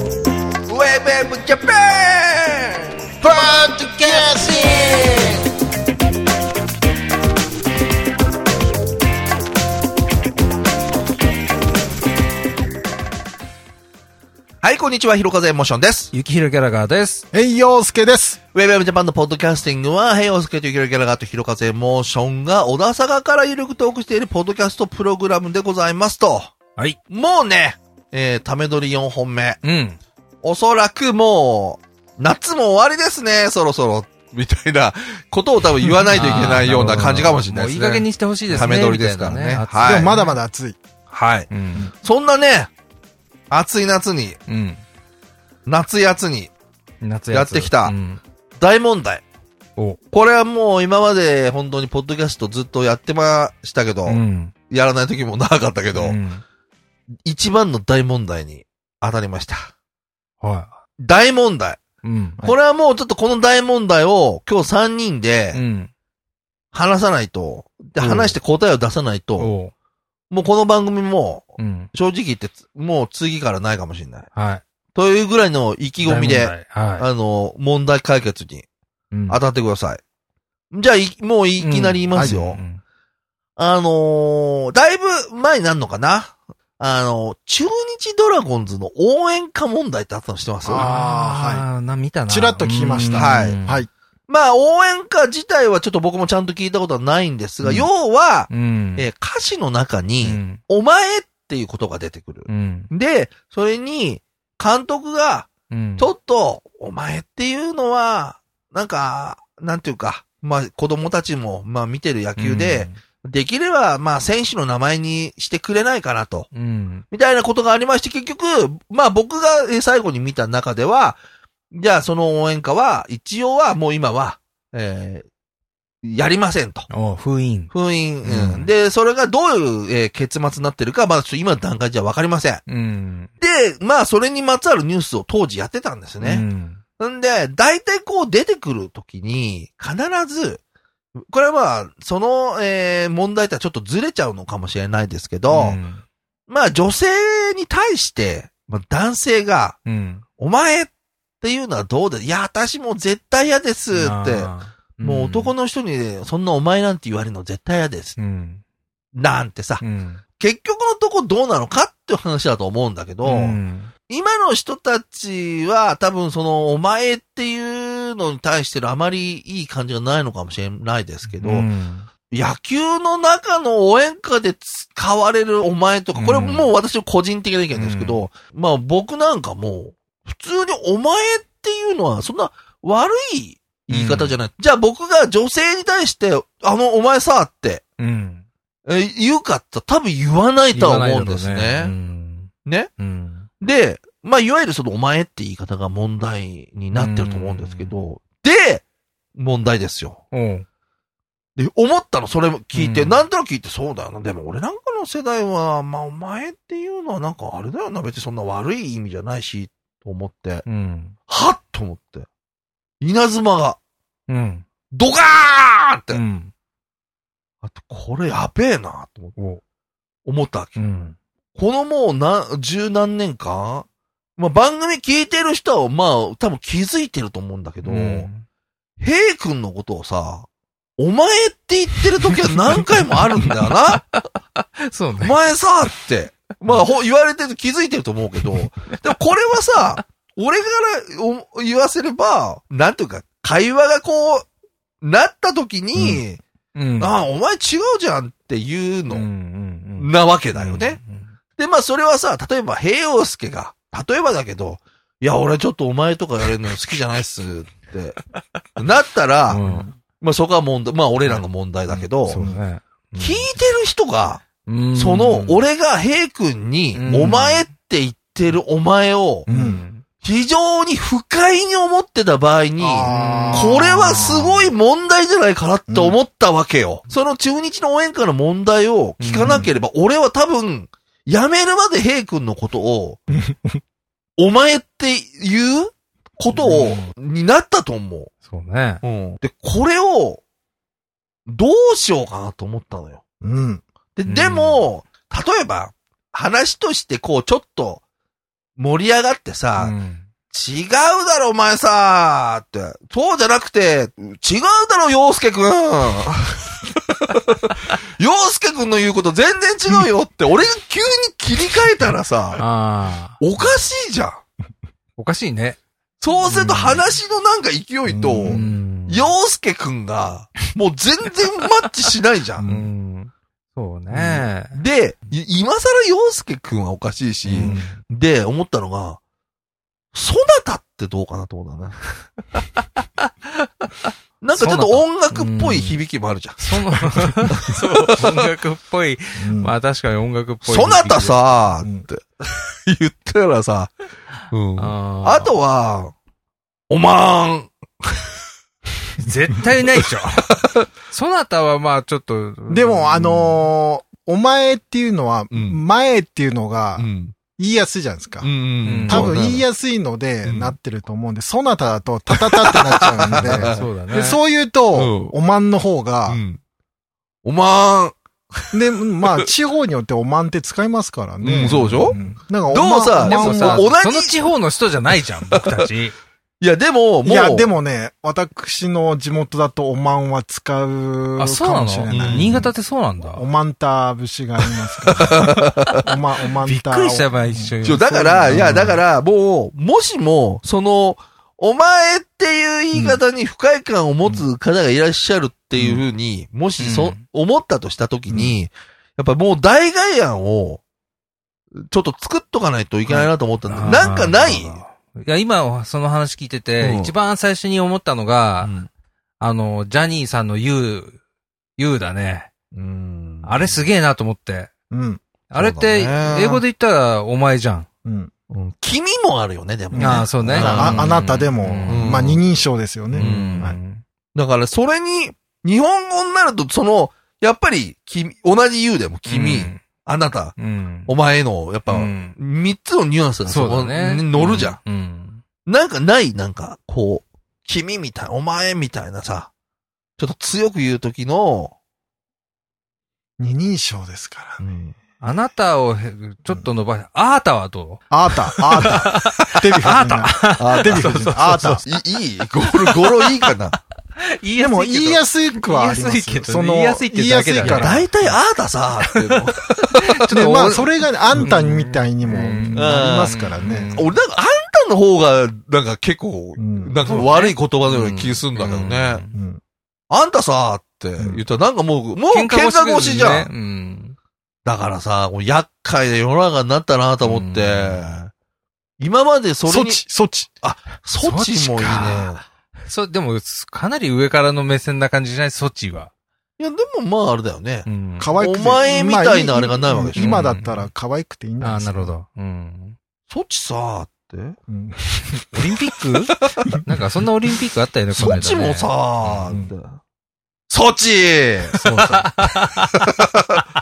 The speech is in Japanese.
ブジャパンポッドキャスティングはい、こんにちは、ひろかぜモーションです。ゆきひろギャラガーです。栄養助です。ウェブウェブジャパンのポッドキャスティングは、ヘイオスケとゆきらギャラガーとひろかぜモーションが小田坂からゆるくトークしているポッドキャストプログラムでございますと。はい。もうね、えー、ため撮り4本目。うん。おそらくもう、夏も終わりですね、そろそろ。みたいなことを多分言わないといけないような感じかもしれないですね。もういい加減にしてほしいですね。ため撮りですからね。ははい。でもまだまだ暑い。はい。い。うん。そんなね、暑い夏に、うん。夏やつに、夏やってきたうん。大問題。お。これはもう今まで本当にポッドキャストずっとやってましたけど、ん。やらない時も長かったけど、うん一番の大問題に当たりました。は大問題。い。うん。これはもうちょっとこの大問題を今日3人で、うん。話さないと、で、うん話して答えを出さないと、おう。もうこの番組も、うん。正直言ってつ、もう次からないかもしれない。はい。というぐらいの意気込み大で、問題。はあの、問題解決にい。うん当たってください。じゃあ、いもういきなり言いますよ。うんあのー、だいぶ前になるのかなあの、中日ドラゴンズの応援歌問題ってあったの知ってますあーあー、な、見たな。ちらっと聞きました。うんはいは。い。まあ、応援歌自体はちょっと僕もちゃんと聞いたことはないんですが、うん要は、うん。えー歌詞の中に、うんお前っていうことが出てくる。うん。で、それに、監督が、うんちょっと、お前っていうのは、なんか、なんていうか、まあ、子供たちも、まあ、見てる野球で、、できれば、まあ、選手の名前にしてくれないかなと。うんうん。みたいなことがありまして、結局、まあ、僕がえー最後に見た中では、じゃあ、その応援歌は、一応は、もう今は、えーやりませんと。おう封印。封印、うんうんで、それがどういう、えー結末になってるか、まだちょっと今の段階じゃわかりません。うん。で、まあ、それにまつわるニュースを当時やってたんですね。ね。ん、で、大体こう出てくるときに、必ず、これはまあ、その、えー問題とはちょっとずれちゃうのかもしれないですけど、うんまあ、女性に対して、まあ、男性が、うん。お前っていうのはどうだいや、私もう絶対嫌ですって、あーもう男の人に、そんなお前なんて言われるの絶対嫌です。うん。なんてさ、うん。結局のとこどうなのかっていう話だと思うんだけど、うん今の人たちは多分そのお前っていうのに対してるあまりいい感じがないのかもしれないですけど、うん野球の中の応援歌で使われるお前とか、これうんもう私の個人的な意見ですけど、まあ僕なんかもう、普通にお前っていうのはそんな悪い言い方じゃない。じゃあ僕が女性に対して、あのお前さって、うん。えー言うかって多分言わないとは思うんですね。ね。うん。で、まあ、いわゆるそのお前って言い方が問題になってると思うんですけど、で、問題ですよ。おう。で、思ったの、それも聞いて、うんなんとなく聞いて、そうだよな。でも俺なんかの世代は、まあ、お前っていうのはなんかあれだよな。別にそんな悪い意味じゃないし、と思って、うん。はっと思って、稲妻が、うん。ドカーンって、うん。あと、これやべえな、と思っておう。思ったわけ。うん。このもうな、十何年間、まあ、番組聞いてる人は、まあ、多分気づいてると思うんだけど、うんヘイ君のことをさ、お前って言ってる時は何回もあるんだよな。 そうおね。前さって。まあ、ほ言われてる気づいてると思うけど、でもこれはさ、俺からお言わせれば、なんていうか、会話がこう、なった時に、うんああ、お前違うじゃんっていううん。の、うん。なわけだよね。。で、まあ、それはさ、例えば、平洋介が、例えばだけど、いや、俺ちょっとお前とかやれるの好きじゃないっすって、なったら、 うん。まあ、そこは問題、まあ、俺らの問題だけど、そうね。聞いてる人が、うんその、、俺が平君にう、んお前って言ってるお前をう、ん。非常に不快に思ってた場合に、あーこれはすごい問題じゃないかなって思ったわけよ。その中日の応援歌の問題を聞かなければ、俺は多分、辞めるまで平君のことを、お前っていうことを、になったと思そうね。う。うん。で、これを、どうしようかなと思ったのよ。うん。で、うんでも、例えば、話としてこう、ちょっと、盛り上がってさ、うん違うだろ、お前さって。そうじゃなくて、違うだろ、洋 介くん。洋介くんの言うこと全然違うよって、俺が急に切り替えたらさ、ああ。おかしいじゃん。おかしいね。そうすると話のなんか勢いと、うん洋介くんが、もう全然マッチしないじゃ。うんん。そうね。で、い今更洋介くんはおかしいし、うんで、思ったのが、ソナタってどうかなと思ったね。なんかちょっと音楽っぽい響きもあるじゃん。そ の、そう、音楽っぽい。うんまあ確かに音楽っぽい。ソナタさうーんって言ったらさ、うんああー。とは、おまーん。絶対ないで しょ。そなたはまあちょっと。でも、あのーお前っていうのは、うん前っていうのがん。言いやすいじゃないですか。うん多分言いや、やすいのでうんなってると思うんで、そなただとタタタってなっち ゃうんで、そうだね。でそう言うと、うおまんの方がう、んおまーん。で、まあ、地方によっておまんって使いますからね。うんそうでしょんなんかおでまん、もさおでまんは同もさ、じその地方の人じゃないじゃん、僕たち。いや、でも、もう、いや、でもね、私の地元だとおまんは使うあ、そうかなもしれのない。うん新潟ってそうなんだお。まんた節があります から。おま、おまんた。びっくりした場合一緒ちょ、に。だから、そういうのいや、だから、もう、もしも、その、お前っていう言い方に不快感を持つ方がいらっしゃるっていうふうに、もしうそん、思ったとしたときに、やっぱもう代替案を、ちょっと作っとかないといけないなと思ったんあで、ーなんかないいや、今、その話聞いてうてん、一番最初に思ったのが、うあの、ジャニーさんの You、You だね。ん。あれすげえなと思って。うん。あれってそうだ、ね英語で言ったらお前じゃん。うん。うん君もあるよね、でもね。ああ、そうね。ああ、あなたでも、うんまあ、二人称ですよね。うんはいだから、それに、日本語になると、その、やっぱり、君、同じ言うでも、君、あなた、うん。お前の、やっぱ、うん三つのニュアンスがそうだねそこ。に乗るじゃん。うん。うん。なんかない、なんか、こう、君みたい、お前みたいなさ、ちょっと強く言うときの、二人称ですから。あなたをへ、ちょっと伸ばし、あーたはどあーた、あー た。デヴィ夫人ね。あデヴィ夫人。あーた。いい、いいゴロ、ゴロいいかな。う言いでも、言いやすやすくはあります言いやすいけどねその言いやすいってだけ言だいやすいかからら。だいたいあーたさ、っていうの。いけで、どまあ、ちょそっれが、あんたみたいにも、うなんりますからね。うん俺、なんか、あんたの方が、なんか結構、うんなんか悪い言葉のような気するんだけどね。うんうんあんたさ、って言ったら、なんかもう、もう喧嘩も腰じゃん。ん。だからさ、こう厄介で世の中になったなと思って、うん今までそそれっに、ち、そっち。ソチもいいねソチ。かそう、でも、かなり上からの目線な感じじゃないソチは。いや、でもまああれだよね。うん。可愛くて。お前みたいなあれがないわけでしょ今だったら可愛くていいんだあーなるほど。うん。ソチさーって。うんオリンピック なんか、そんなオリンピックあったよね、こソの間ねチもさうーんって。ソチそうそう